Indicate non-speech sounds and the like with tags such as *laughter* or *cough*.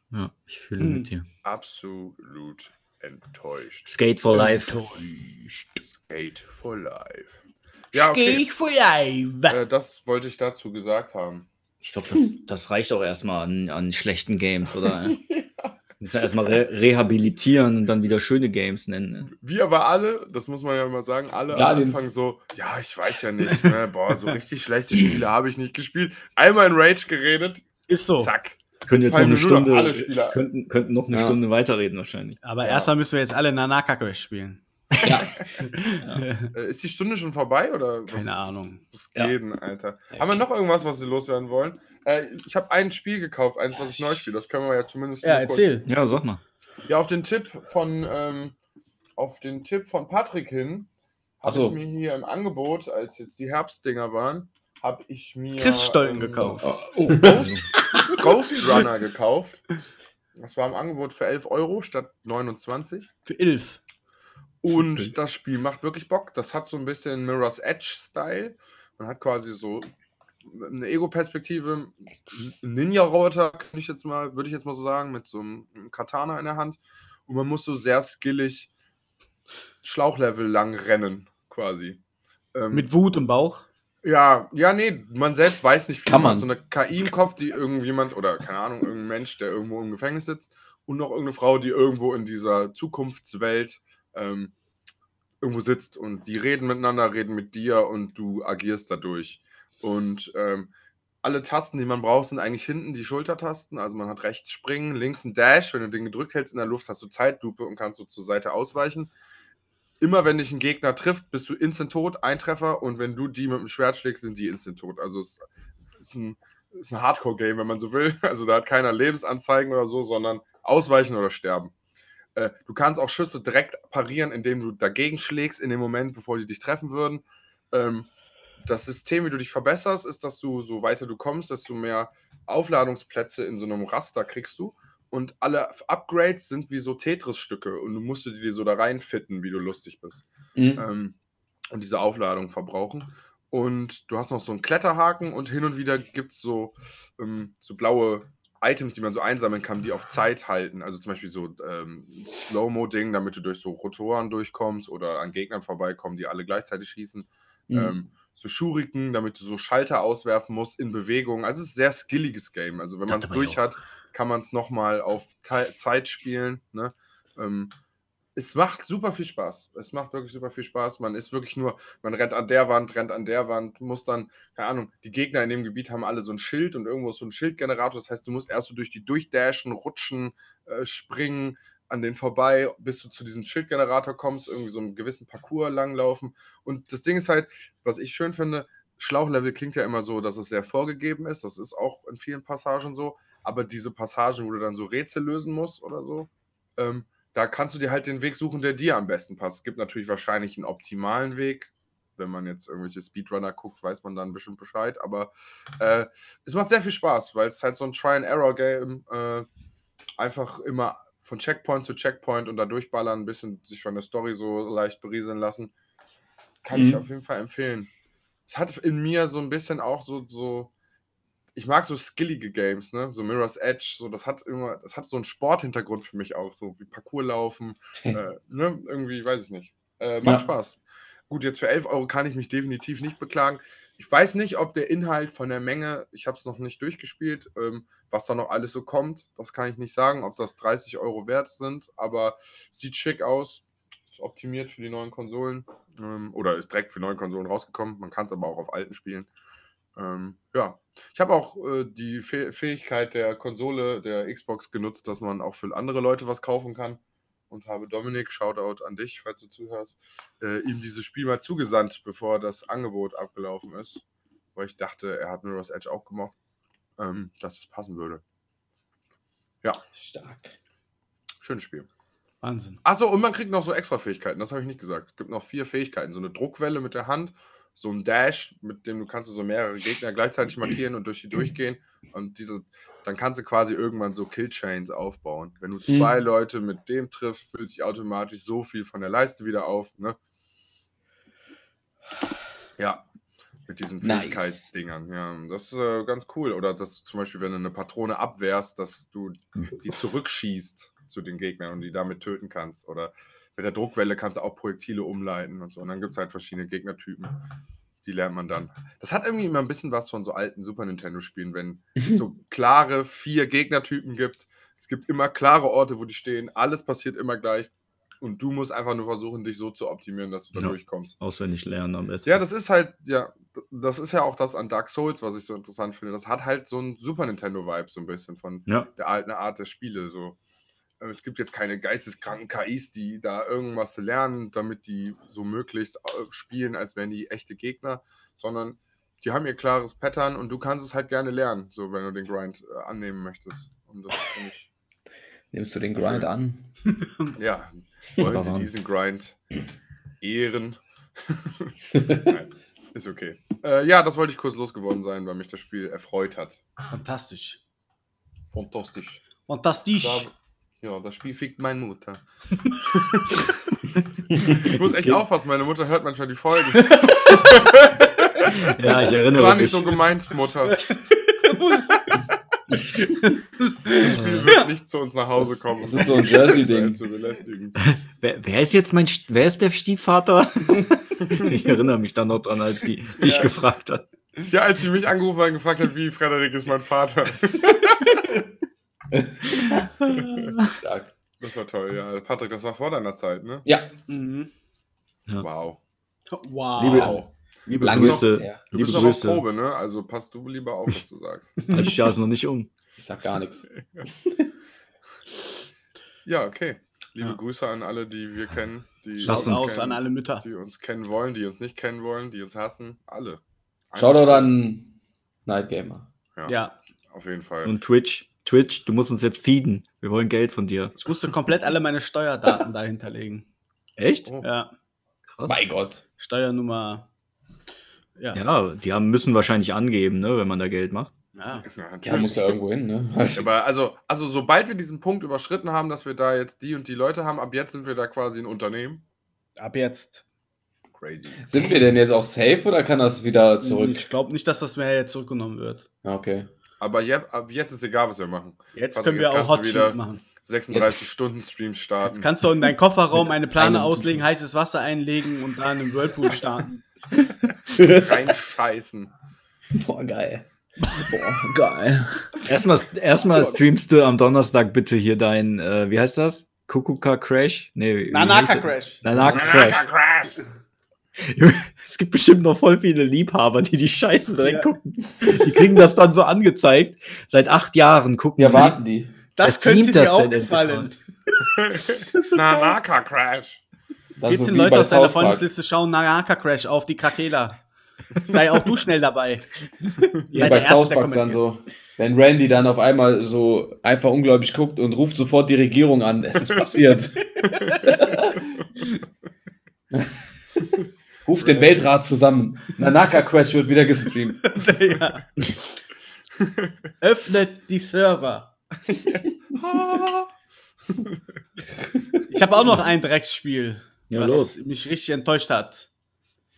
Ja, ich fühle Hm. mit dir. Absolut enttäuscht. Skate for Life. Skate for life. Ja, okay. ich für live. Äh, das wollte ich dazu gesagt haben. Ich glaube, das, das reicht auch erstmal an, an schlechten Games, oder? *laughs* Müssen wir erstmal re rehabilitieren und dann wieder schöne Games nennen. Ne? Wir aber alle, das muss man ja mal sagen, alle Ja, am Anfang so, ja, ich weiß ja nicht, ne? boah, so richtig schlechte Spiele habe ich nicht gespielt. Einmal in Rage geredet, Ist so. zack. Können jetzt noch eine Stunde, könnten, könnten noch eine Ja. Stunde weiterreden wahrscheinlich. Aber Ja. erstmal müssen wir jetzt alle Nanaka Crash spielen. Ja. Äh, ist die Stunde schon vorbei oder? was- Keine Ahnung. Was Ja. geht denn, Alter? Haben wir noch irgendwas, was wir loswerden wollen? Äh, ich habe ein Spiel gekauft, eins, was ich neu spiele. Das können wir ja zumindest. Ja, nur kurz- erzähl. Ja, sag mal. Ja, auf den Tipp von, ähm, auf den Tipp von Patrick hin, habe so. ich mir hier im Angebot, als jetzt die Herbstdinger waren, habe ich mir Chris Stollen ähm, gekauft. Oh, Ghost, *laughs* Ghost Runner gekauft. Das war im Angebot für 11 Euro statt 29. Für Ilf. Und das Spiel macht wirklich Bock. Das hat so ein bisschen Mirror's Edge-Style. Man hat quasi so eine Ego-Perspektive, Ninja-Roboter, kann ich jetzt mal, würde ich jetzt mal so sagen, mit so einem Katana in der Hand. Und man muss so sehr skillig Schlauchlevel lang rennen, quasi. Ähm, Mit Wut im Bauch. Ja, ja, nee, man selbst weiß nicht viel. Kann Man so eine KI im Kopf, die irgendjemand, oder keine Ahnung, irgendein Mensch, der irgendwo im Gefängnis sitzt und noch irgendeine Frau, die irgendwo in dieser Zukunftswelt ähm, irgendwo sitzt und die reden miteinander, reden mit dir und du agierst dadurch. Und ähm, alle Tasten, die man braucht, sind eigentlich hinten die Schultertasten. Also man hat rechts springen, links ein Dash. Wenn du den gedrückt hältst in der Luft, hast du Zeitlupe und kannst so zur Seite ausweichen. Immer wenn dich ein Gegner trifft, bist du instant tot, ein Treffer. Und wenn du die mit dem Schwert schlägst, sind die instant tot. Also es ist ein, ist ein Hardcore-Game, wenn man so will. *laughs* Also da hat keiner Lebensanzeigen oder so, sondern ausweichen oder sterben. Äh, du kannst auch Schüsse direkt parieren, indem du dagegen schlägst in dem Moment, bevor die dich treffen würden. Ähm, das System, wie du dich verbesserst, ist, dass du, so weiter du kommst, desto mehr Aufladungsplätze in so einem Raster kriegst du. Und alle Upgrades sind wie so Tetris-Stücke und du musst die so da reinfitten, wie du lustig bist. Mhm. Ähm, und diese Aufladung verbrauchen. Und du hast noch so einen Kletterhaken und hin und wieder gibt es so, ähm, so blaue Items, die man so einsammeln kann, die auf Zeit halten. Also zum Beispiel so ähm, ein Slow-Mo-Ding, damit du durch so Rotoren durchkommst oder an Gegnern vorbeikommen, die alle gleichzeitig schießen. Mhm. Ähm, so Schuriken, damit du so Schalter auswerfen musst in Bewegung. Also es ist ein sehr skilliges Game. Also wenn man es durch hat, kann man es nochmal auf Te Zeit spielen. Ne? Ähm, es macht super viel Spaß. Es macht wirklich super viel Spaß. Man ist wirklich nur, man rennt an der Wand, rennt an der Wand, muss dann, keine Ahnung, die Gegner in dem Gebiet haben alle so ein Schild und irgendwo ist so ein Schildgenerator. Das heißt, du musst erst so durch die durchdashen, rutschen, äh, springen, an den vorbei, bis du zu diesem Schildgenerator kommst, irgendwie so einen gewissen Parcours langlaufen. Und das Ding ist halt, was ich schön finde, Schlauchlevel klingt ja immer so, dass es sehr vorgegeben ist. Das ist auch in vielen Passagen so. Aber diese Passagen, wo du dann so Rätsel lösen musst oder so, ähm, da kannst du dir halt den Weg suchen, der dir am besten passt. Es gibt natürlich wahrscheinlich einen optimalen Weg. Wenn man jetzt irgendwelche Speedrunner guckt, weiß man dann bestimmt Bescheid. Aber äh, es macht sehr viel Spaß, weil es halt so ein Try-and-Error-Game äh, einfach immer von Checkpoint zu Checkpoint und da durchballern, ein bisschen sich von der Story so leicht berieseln lassen. Kann ich Mhm. auf jeden Fall empfehlen. Es hat in mir so ein bisschen auch so, so ich mag so skillige Games, ne? So Mirror's Edge, so das hat immer, das hat so einen Sporthintergrund für mich auch, so wie Parcours laufen, *laughs* äh, ne? Irgendwie, weiß ich nicht. Äh, macht Ja. Spaß. Gut, jetzt für 11 Euro kann ich mich definitiv nicht beklagen. Ich weiß nicht, ob der Inhalt von der Menge, ich habe es noch nicht durchgespielt, ähm, was da noch alles so kommt, das kann ich nicht sagen, ob das 30 Euro wert sind, aber sieht schick aus, ist optimiert für die neuen Konsolen ähm, oder ist direkt für neue Konsolen rausgekommen. Man kann es aber auch auf alten spielen. Ähm, ja, ich habe auch äh, die Fäh Fähigkeit der Konsole, der Xbox genutzt, dass man auch für andere Leute was kaufen kann. Und habe Dominik, Shoutout an dich, falls du zuhörst, äh, ihm dieses Spiel mal zugesandt, bevor das Angebot abgelaufen ist. Weil ich dachte, er hat Mirror's Edge auch gemacht, ähm, dass das passen würde. Ja, Stark. schönes Spiel. Wahnsinn. Achso, und man kriegt noch so extra Fähigkeiten, das habe ich nicht gesagt. Es gibt noch vier Fähigkeiten. So eine Druckwelle mit der Hand, so ein Dash, mit dem du kannst du so mehrere Gegner gleichzeitig markieren und durch die durchgehen. Und diese, dann kannst du quasi irgendwann so Killchains aufbauen. Wenn du zwei Leute mit dem triffst, füllt sich automatisch so viel von der Leiste wieder auf. Ne? Ja, mit diesen Nice. Fähigkeitsdingern. Ja, das ist äh, ganz cool. Oder dass du zum Beispiel, wenn du eine Patrone abwehrst, dass du die zurückschießt zu den Gegnern und die damit töten kannst. Oder mit der Druckwelle kannst du auch Projektile umleiten und so. Und dann gibt es halt verschiedene Gegnertypen. Die lernt man dann. Das hat irgendwie immer ein bisschen was von so alten Super Nintendo-Spielen, wenn es so *laughs* klare vier Gegnertypen gibt. Es gibt immer klare Orte, wo die stehen. Alles passiert immer gleich. Und du musst einfach nur versuchen, dich so zu optimieren, dass du da Ja. durchkommst. Auswendig lernen am besten. Ja, das ist halt, ja, das ist ja auch das an Dark Souls, was ich so interessant finde. Das hat halt so ein Super Nintendo-Vibe, so ein bisschen von Ja. der alten Art der Spiele. So. Äh, Es gibt jetzt keine geisteskranken KIs, die da irgendwas lernen, damit die so möglichst äh, spielen, als wären die echte Gegner, sondern die haben ihr klares Pattern und du kannst es halt gerne lernen, so wenn du den Grind äh, annehmen möchtest. Und das finde ich, Nimmst du den Grind Schön. an? *laughs* ja, wollen sie diesen Grind ehren? *laughs* Nein, ist okay. Äh, ja, das wollte ich kurz losgeworden sein, weil mich das Spiel erfreut hat. Fantastisch. Fantastisch. Fantastisch. Da, ja, das Spiel fickt meine Mutter. *laughs* ich muss echt aufpassen, meine Mutter hört manchmal die Folgen. *laughs* Ja, ich Das erinnere war mich. nicht so gemeint, Mutter. *laughs* Das Spiel wird nicht zu uns nach Hause kommen. Das ist so ein Jersey-Ding. Zu belästigen. Wer, wer ist jetzt mein, St- wer ist der Stiefvater? ich erinnere mich da noch dran, als die dich Ja. gefragt hat. Ja, als sie mich angerufen hat und gefragt hat, wie Frederik ist mein Vater. *laughs* Stark. Das war toll, ja. Patrick, das war vor deiner Zeit, ne? Ja, Mhm. Ja. Wow. Wow. Liebe, liebe Lange Grüße, her. Du liebe bist noch auf Grüße. Probe, ne? Also passt du lieber auf, was du sagst. Halbes Jahr ist noch nicht um. ich sag gar nichts. *laughs* Ja, okay. Liebe Ja. Grüße an alle, die wir kennen, die, Schaut uns aus kennen, an alle Mütter. die uns kennen wollen, die uns nicht kennen wollen, die uns hassen. Alle. Einfach Shoutout an Night Gamer. Ja, Ja. auf jeden Fall. Und Twitch, Twitch, du musst uns jetzt feeden. Wir wollen Geld von dir. Ich musste komplett alle meine Steuerdaten dahinterlegen. Echt? Oh. Ja. Krass. Mein Gott. Steuernummer. Ja. Ja, die haben, müssen wahrscheinlich angeben, ne, wenn man da Geld macht. ja. Natürlich. muss ja irgendwo hin, ne? Aber also, also sobald wir diesen Punkt überschritten haben, dass wir da jetzt die und die Leute haben, ab jetzt sind wir da quasi ein Unternehmen. Ab jetzt. Crazy. Sind wir denn jetzt auch safe oder kann das wieder zurück? Ich glaube nicht, dass das mehr jetzt zurückgenommen wird. Okay. Aber je, ab jetzt ist egal, was wir machen. Jetzt Patrick, können wir jetzt auch Hot wieder- machen. 36 Stunden Streams starten. Jetzt kannst du in deinen Kofferraum eine Plane auslegen, heißes Wasser einlegen und da in einem Whirlpool starten. *laughs* reinscheißen. Boah, geil. Boah, geil. Erstmal, erstmal streamst du am Donnerstag bitte hier dein, äh, wie heißt das? Kukuka Crash? Nee, Nanaka? Crash. Nanaka Crash. Crash. *laughs* Es gibt bestimmt noch voll viele Liebhaber, die die Scheiße direkt Ja. gucken. Die kriegen das dann so angezeigt. Seit acht Jahren gucken Ja, die. warten die. Das Wer könnte dir das auch denn endlich gefallen. *laughs* Nanaka Crash. Das ist 14 so wie Leute aus deiner. Freundesliste schauen Nanaka Crash auf die Krakela. Sei auch du schnell dabei. *laughs* Wie bei South Park dann so. Wenn Randy dann auf einmal so einfach unglaublich guckt und ruft sofort die Regierung an. Es ist passiert. Ruft den Weltrat zusammen. Nanaka Crash wird wieder gestreamt. *laughs* ja. Öffnet die Server. Ich habe auch noch ein Drecksspiel, Ja, was los. mich richtig enttäuscht hat.